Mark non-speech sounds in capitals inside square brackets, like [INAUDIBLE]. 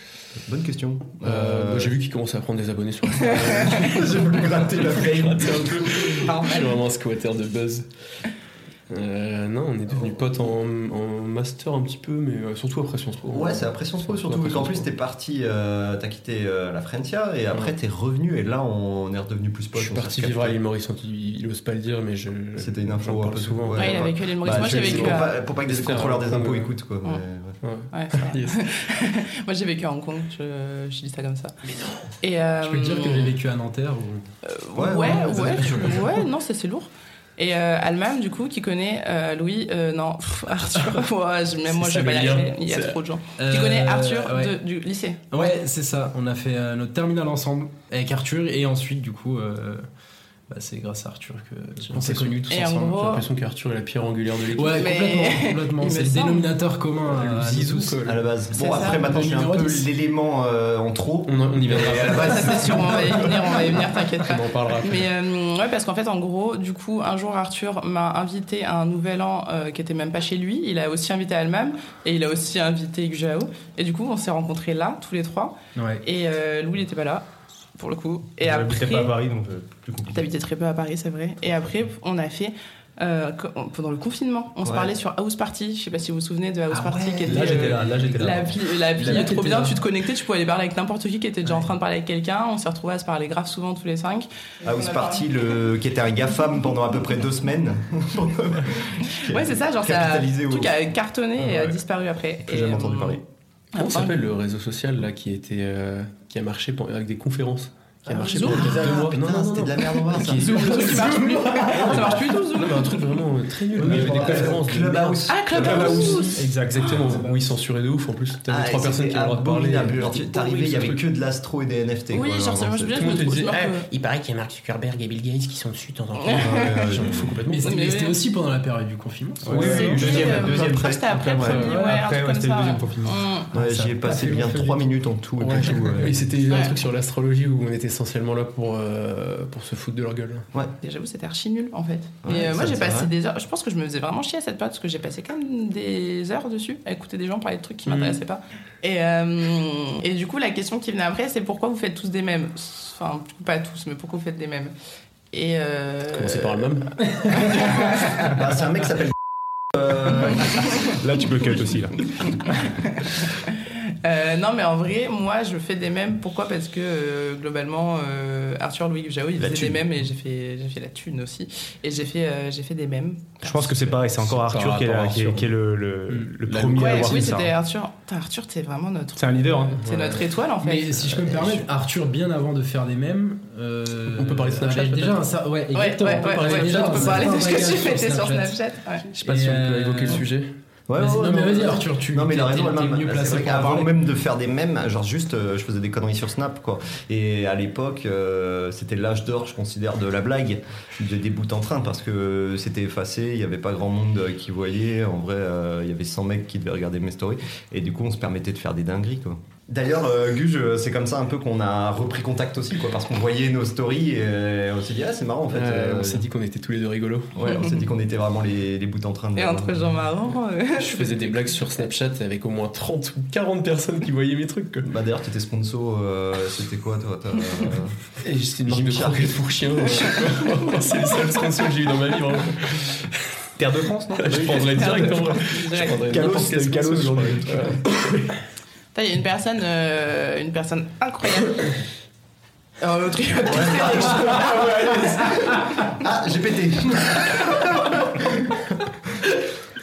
Bonne question. Euh, moi, [LAUGHS] J'ai vu qu'il commençait à prendre des abonnés sur Instagram. J'ai voulu gratter [LAUGHS] la fame. Je suis vraiment un squatter de buzz. Euh, non, on est Oh. devenus potes en, en master un petit peu, mais euh, surtout après Sciences Po. Ouais, c'est après Sciences Po surtout. Après Parce qu'en Sciences plus, Po. t'es parti, euh, t'as quitté euh, la Frentia et après Ouais. t'es revenu et là on est redevenu plus Je potes. suis on parti s'est vivre à capté. l'île Maurice, il, il ose pas le dire, mais je. C'était une info hein, j'en un parle peu souvent. Ouais, Ouais, Ah, il a vécu à l'île Maurice. Bah, Moi, je- j'ai vécu Pour à- hein. pas, pour pas que des C'était contrôleurs un- des impôts un- écoutent quoi. mais Ouais. ouais. Ouais. Ouais, ça va. Yes. Moi j'ai vécu à Hong Kong, je, je dis ça comme ça. Et, euh, Je peux te dire que j'ai vécu à Nanterre. Ou... Ouais, Ouais, ouais, ouais, ouais, tu- ouais, non, ça c'est lourd. Et euh, Almam, du coup, qui connaît euh, Louis, euh, non, pff, Arthur, [LAUGHS] ouais, je- même moi C'est je vais ça, le pas y lien. arriver, il y a C'est- trop de gens. Euh, qui connaît Arthur ouais. de- du lycée Ouais, c'est ça. On a fait euh, notre terminal ensemble avec Arthur et ensuite, du coup, euh, bah, c'est grâce à Arthur que on s'est l'impression- connus tous Et en ensemble. J'ai gros- l'impression qu'arthur est la pierre angulaire de l'équipe. Ah, Ouais, Mais- [LAUGHS] complètement, complètement. Il me C'est le semble. dénominateur commun à, à nous Zizou, tous. à la base. C'est Bon, ça, après, maintenant, je suis un numéro peu 10. l'élément euh, en trop. On, en- on y viendra Et à [LAUGHS] après. la base, [LAUGHS] C'est sûr, on va y venir, on va y venir, t'inquiète pas. On en parlera après. Mais euh, ouais, parce qu'en fait, en gros, du coup, un jour, Arthur m'a invité à un nouvel an euh, qui était même pas chez lui. Il a aussi invité Almam et il a aussi invité Xujao. Et du coup, on s'est rencontrés là, tous les trois. Ouais. Et euh, Louis n'était pas là, pour le coup. Et J'habitais après, pas à Paris, donc euh, plus compliqué. t'habitais très peu à Paris, c'est vrai. Et après, on a fait. euh, co- on- pendant le confinement, on se Ouais. parlait sur House Party. Je sais pas si vous vous souvenez de House Ah Party ouais, qui était. là, j'étais euh, là, là, j'étais là. L'appli, l'appli, L'appli trop était bien, là. tu te connectais, tu pouvais aller parler avec n'importe qui qui était déjà en train de parler avec quelqu'un. On s'est retrouvés à se parler grave souvent tous les cinq. House Party, le... qui était un GAFAM pendant à peu près deux semaines. [LAUGHS] Ouais, c'est ça, genre ça, Capitalisé le au- truc a cartonné Ah, et a Ouais. disparu après. Plus jamais Et, entendu euh, [LAUGHS] parler. Comment enfin, s'appelle le réseau social là qui était euh, qui a marché pour- avec des conférences Qui a Ah, marché Zoom pendant deux mois. Putain, Non, non, non, c'était de non. la merde en Qui est- Zoom, le truc qui marche plus. Ça marche plus tout, Zoom. Non, mais un truc vraiment euh, très nul. Oui, Il y avait je me des rappelle. conférences. de Clubhouse. Ah, Clubhouse Exact, Exactement, où ils censuraient de ouf en plus. T'avais Ah, trois et personnes qui c'était avaient le droit de parler. abominable. Genre, tu- T'arrivais, il y avait que de l'astro et des NFT. Oui, quoi, genre, ça vraiment, marche c'est- bien, Tout le monde te Je me disait, souviens Ah, que- il paraît qu'il y a Mark Zuckerberg et Bill Gates qui sont dessus de temps en temps. ouais, ouais. J'en fous complètement. Mais c'était- Mais- mais c'était aussi pendant la période du confinement. ça. Ouais, Oui, oui, C'était, deuxième, euh, deuxième, je crois que c'était après le après, premier, ouais. ouais, un Après, truc ouais, comme c'était le ça, deuxième ouais. confinement. Hum. Ouais, Ça j'y ai a passé pas bien fait 3 vite. minutes en tout. et Ouais. [LAUGHS] tout, ouais. Et c'était Ouais. un truc sur l'astrologie où on était essentiellement là pour, euh, pour se foutre de leur gueule. Euh, Et J'avoue, c'était archi nul en fait. Ouais, et euh, ça, moi, j'ai c'est passé vrai. des heures. Je pense que je me faisais vraiment chier à cette période parce que j'ai passé quand même des heures dessus à écouter des gens parler de trucs Mm. qui m'intéressaient pas. Et, euh, et du coup, la question qui venait après, c'est pourquoi vous faites tous des mêmes Enfin, pas tous, mais pourquoi vous faites des mêmes Et. euh, Commencez par le même. Bah, c'est un mec qui s'appelle. Là, tu peux cut aussi, là. Euh, non, mais en vrai, moi, je fais des mèmes. Pourquoi Parce que euh, globalement, euh, Arthur Louis Gujao, il La faisait thune. des mèmes et j'ai fait, j'ai fait la thune aussi. Et j'ai fait, euh, j'ai fait des mèmes. Je pense que c'est pareil, c'est encore C'est Arthur par qui est, là- rapport à qui est- Arthur. qui est le, le- le La- premier à Ouais, avoir fait oui, ça. c'était Arthur. Putain, Arthur, t'es vraiment notre. C'est un leader, hein. C'est notre étoile en fait. Mais si je peux me permettre, Arthur, bien avant de faire des mèmes, euh, On peut parler de Snapchat, avait déjà peut-être un ça, ouais, Ouais, exactement. ouais, on peut parler ouais, déjà ouais, on d'un peut parler de ce que Snapchat tu mettais sur Snapchat. Snapchat. ouais. Je sais pas si on peut euh, évoquer le sujet. Ouais, Vas-y, ouais, ouais, non, mais ouais, vas-y, ouais. Arthur, tu- Non, mais il a t'es- raison, t'es Alman. mieux C'est placé vrai pour en qu'avant parler. même de faire des mèmes, genre juste, euh, je faisais des conneries sur Snap, quoi. Et à l'époque, euh, c'était l'âge d'or, je considère, de la blague, de- des bouts en train, parce que c'était effacé, il n'y avait pas grand monde euh, qui voyait. En vrai, euh, il y avait 100 mecs qui devaient regarder mes stories. Et du coup, on se permettait de faire des dingueries, quoi. D'ailleurs, euh, Guge, euh, c'est comme ça un peu qu'on a repris contact aussi, quoi, parce qu'on voyait nos stories et euh, on s'est dit, ah, c'est marrant en fait. Euh, euh, on s'est dit qu'on était tous les deux rigolos. Ouais, on s'est dit qu'on était vraiment les, les bouts en train de. Et entre gens marrants. euh, Je faisais des blagues sur Snapchat avec au moins 30 ou 40 personnes qui voyaient mes trucs. quoi. Bah, d'ailleurs, t'étais sponsor, euh, c'était quoi toi t'as, euh, Et c'était une marque Jim de Carrey. croquettes pour chien. C'est le seul sponsor que j'ai eu dans ma vie. vraiment. Terre de France, [LAUGHS] non Je prendrais directement. Je prendrais Calos, n'importe quel c'était Calos sponsor, je aujourd'hui. crois. Ouais. Putain, Il y a une personne, euh, une personne incroyable. Alors, l'autre, il va tout faire. Ah, j'ai pété